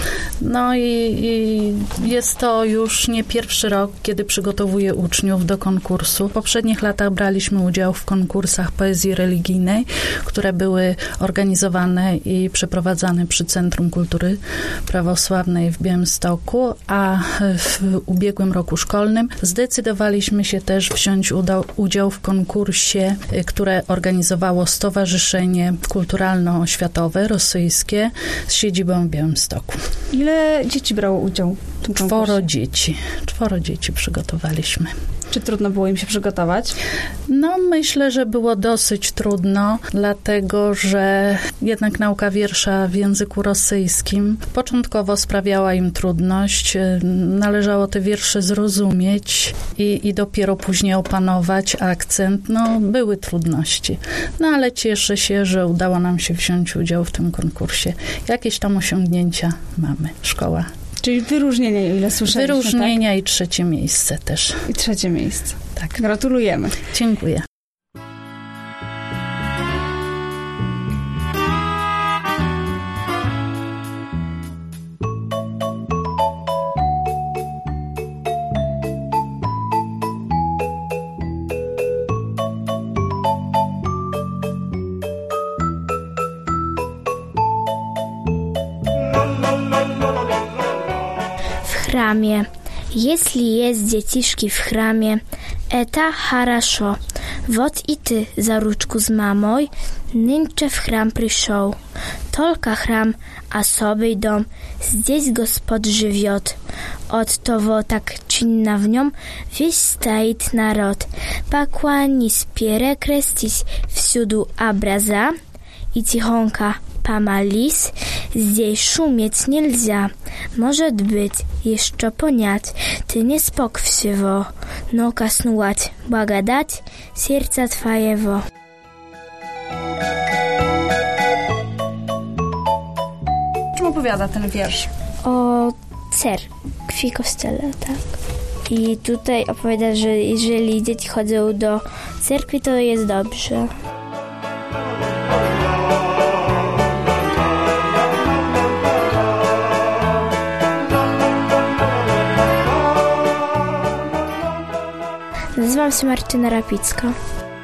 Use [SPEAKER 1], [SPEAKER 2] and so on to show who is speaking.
[SPEAKER 1] No i, i jest to już nie pierwszy rok, kiedy przygotowuję uczniów do konkursu. W poprzednich latach braliśmy udział w konkursach poezji religijnej, które były organizowane i przeprowadzane przy Centrum Kultury Prawosławnej w Białymstoku, a w ubiegłym roku szkolnym zdecydowaliśmy się też wziąć udział w konkursie, y, które organizowało Stowarzyszenie Kulturalno-Oświatowe Rosyjskie z siedzibą w Białymstoku.
[SPEAKER 2] Ile dzieci brało udział w tym konkursie?
[SPEAKER 1] Czworo dzieci. Czworo dzieci przygotowaliśmy.
[SPEAKER 2] Czy trudno było im się przygotować?
[SPEAKER 1] No, myślę, że było dosyć trudno, dlatego że jednak nauka wiersza w języku rosyjskim początkowo sprawiała im trudność. Y, Należało te wiersze zrozumieć i, i dopiero później opanować akcent. No, były trudności. No, ale cieszę się, że udało nam się wziąć udział w tym konkursie. Jakieś tam osiągnięcia mamy. Szkoła.
[SPEAKER 2] Czyli wyróżnienie, o ile słyszeliśmy,
[SPEAKER 1] Wyróżnienia i trzecie miejsce też.
[SPEAKER 2] tak? I trzecie miejsce.
[SPEAKER 1] Tak.
[SPEAKER 2] Gratulujemy.
[SPEAKER 1] Dziękuję.
[SPEAKER 3] bramie. Jeśli jest dzieciszki w chramie, eta haraszo. Wot i ty za ruczku z mamoj, nyncze w chram przyszł. Tolka chram, a sobie dom, zdjęć gospod żywiot. Od to wo tak czynna w nią, wieś stajt narod. Pakłani spierę krestić wsiudu abraza, i cichonka pama lis, zdjej szumieć nie lzia. Może być jeszcze poniać, ty nie spok wsiewo, noga
[SPEAKER 2] snułać, błaga dać, serca twajewo. Czym opowiada ten wiersz?
[SPEAKER 3] O cerkwi kościele, tak. I tutaj opowiada, że jeżeli dzieci chodzą do cerkwi, to jest dobrze. Nazywam się Martyna Rapicka.